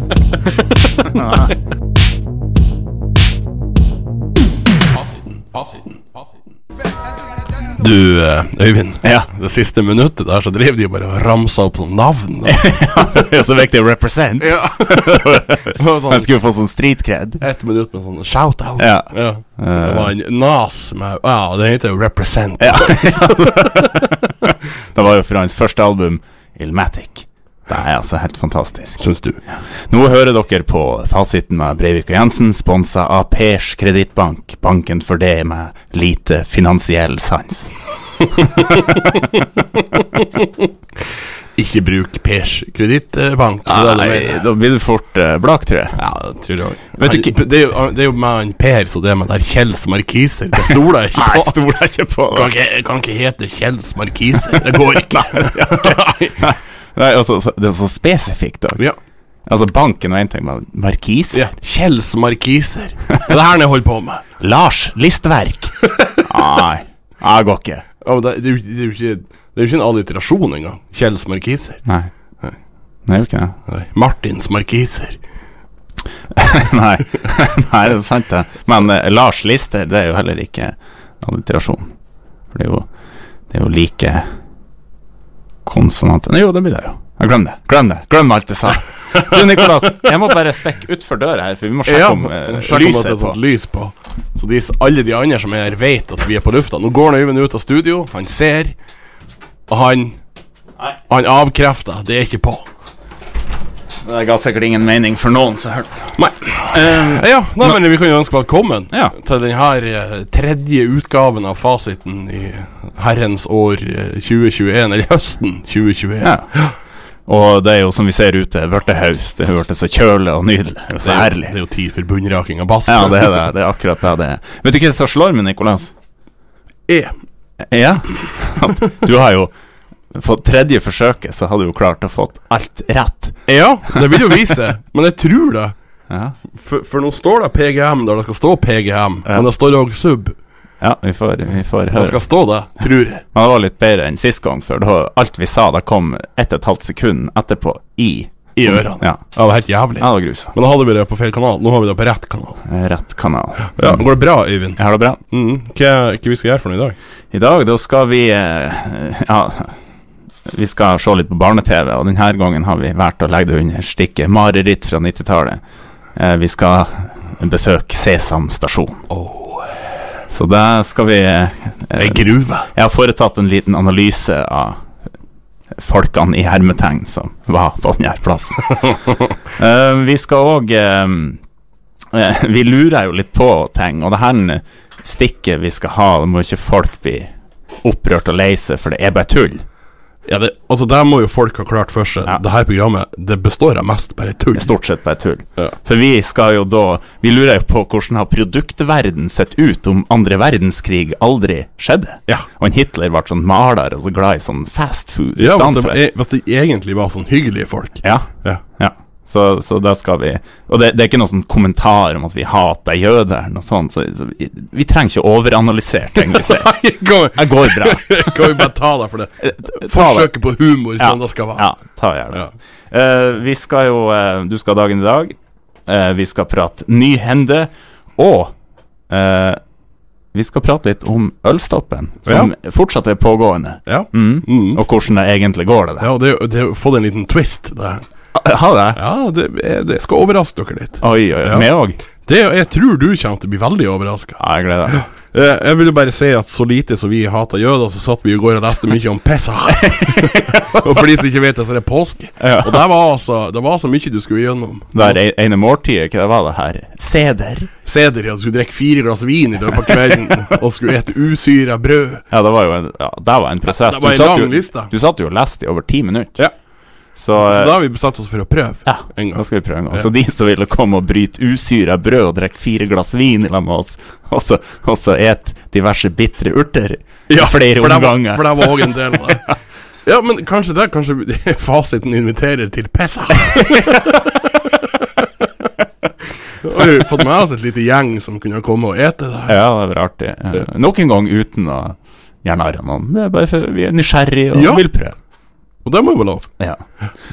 Fasiten, fasiten, fasiten. Du, eh, Øyvind. Ja. Det siste minuttet der så driver de bare og ramser opp noen navn. Og, Det er så viktig å represent. ja. Og Man sånn, skulle få sånn street cred. ett minutt med sånn shout-out. Ja. Eh. Det var en Nas med Ja, det heter jo Represent. Ja. det var jo fra hans første album, Ilmatic. Det er altså helt fantastisk. Syns du? Nå hører dere på fasiten med Breivik og Jensen, sponsa av Pers Kredittbank, banken for det med lite finansiell sans. Ikke bruk Pers kredittbank. Nei, da blir du fort eh, blak, tror jeg. Ja, det tror jeg også. Vet du Han- det, er jo- det er jo med han Per så det er med der Kjells Markiser. Det stoler jeg ikke Nei, på. stoler jeg ikke på. Kan ikke, kan ikke hete Kjells Markiser. Det går ikke. Nei, Nei, altså, så- det er så spesifikt, da. ja. Altså, banken og én ting, men markis? ja. Kjells Markiser. Det er det her jeg holder på med. Lars Listverk! Nei, nei, det går ikke. Ja, men det, det, er jo- det, er jo ikke, det er jo ikke en alliterasjon engang. Kjells Markiser. Nei. Nei, det er jo ikke det. Nei. Martins Markiser. Nei, Nei det er sant det. Men eh, Lars Lister, det er jo heller ikke alliterasjon. For det er jo, det er jo like konsonant Nei, Jo, det blir det jo. Ja, Glem det. Glem det. Glem alt jeg sa. Du, Nikolas, jeg må bare stikke utfor døra her, for vi må sjekke om eh, sjekk om at lyset er det er på. sånt lys på. Så de, s- alle de andre som er her, vet at vi er på lufta. Nå går han Øyvind ut av studio, han ser, og han Nei. Han avkrefter. Det er ikke på. Det ga sikkert ingen mening for noen som hørte på. Nei. Eh, ja, nei, men vi kan jo ønske velkommen Ja. til denne tredje utgaven av fasiten i herrens år eh, 2021, eller høsten 2021. Ja. Og det er jo som vi ser ute, blitt høst. Det har blitt så kjølig og nydelig. Det er jo Det så er, jo- herlig. det er jo tid for bunnraking av bass. Ja, det er det. Det er akkurat det det er. Vet du hva som slår meg, Nikolas? Eh, Ja. Du har jo på tredje forsøket så har du jo klart å fått alt rett. Ja, det vil jo vise, men jeg tror det. Ja, For, for nå står det PGM der det skal stå PGM, Ja. men det står òg sub. vi, får, vi får Det høre. skal stå det, tror jeg. Men det var litt bedre enn sist gang, for da, alt vi sa, da kom ett og et halvt sekund etterpå i I ørene. Ja, Ja, det er helt jævlig. ja det var grusa. Men da hadde vi det på feil kanal. Nå har vi det på rett kanal. Rett kanal. Ja, Går det bra, Øyvind? Jeg har det bra. Mm. Hva, hva vi skal gjøre for noe i dag? I dag, da skal vi eh, Ja, vi skal se litt på barne-TV, og denne gangen har vi valgt å legge det under stikket 'Mareritt fra 90-tallet'. Eh, vi skal besøke Sesam stasjon. Så der skal vi eh, Ei gruve. Jeg har foretatt en liten analyse av folkene i hermetegn som var på denne plassen. Eh, vi skal òg Vi lurer jo litt på ting, og det her stikket vi skal ha, det må ikke folk bli opprørt og lei seg, for det er bare tull. Ja, det, altså, det må jo folk ha klart for seg. Ja. Det her programmet det består av mest bare tull. Det er stort sett bare tull. Ja. For vi skal jo da Vi lurer jo på hvordan har produktverden sett ut om andre verdenskrig aldri skjedde? Ja. Og en Hitler ble sånn maler og så glad i sånn fast food Ja, i hvis stedet det, for e- hvis det egentlig var sånn hyggelige folk. Ja, Ja. ja. Så, så der skal vi Og det, det er ikke noen sånn kommentar om at vi hater jøder, noe sånt, så, så vi, vi trenger ikke å overanalysere ting vi ser. Nei, kan vi, Det går bra. kan vi bare ta deg for det? Forsøket på humor som det Sånn skal være. Ja, ta gjerne det. Ja. Eh, vi skal jo eh, Du skal ha dagen i dag. Eh, vi skal prate nyhende. Og eh, vi skal prate litt om ølstoppen, som fortsatt er pågående. Ja. Mm. Og hvordan det egentlig går, det der. ja, og det er jo- det er jo fått en liten twist. Det. her. Ha det. Ja, det, jeg, det skal overraske dere litt. Oi, oi, Ja. oi. Meg òg. Det, jeg tror du kommer til å bli veldig overraska. Ja, jeg gleder meg. Eh, jeg vil jo bare si at så lite som vi hater jøder, så satt vi i går og leste mye om Pesach. og for de som ikke vet det, så er det påske. Ja. Og det var, altså, det var så mye du skulle gjennom. Det er e- ene måltidet, hva det var det her? Seder? Seder, ja, du skulle drikke fire glass vin i løpet av kvelden, og skulle ete usyra brød. Ja, det var jo en, ja, det var en prosess. Det Du var en satt lang jo, liste. du satt jo og leste i over ti minutter. Ja. Så, Så da har vi bestemt oss for å prøve. eh, ja, en gang. da skal vi prøve en gang. Så de som ville komme og bryte usyra brød og drikke fire glass vin i lag med oss, og så- og så et diverse bitre urter i flere for det var- omganger For det var òg en del av det. Ja, men kanskje det Kanskje vi- fasiten inviterer til Pesach. Da har vi fått med oss et lite gjeng som kunne komme og ete der. Eh, Ja, det var artig. Ja. Nok en gang uten å gjerne arre noen. Det er bare for vi er nysgjerrig og Ja. vil prøve. Og det må jo være lov. Ja. Eh.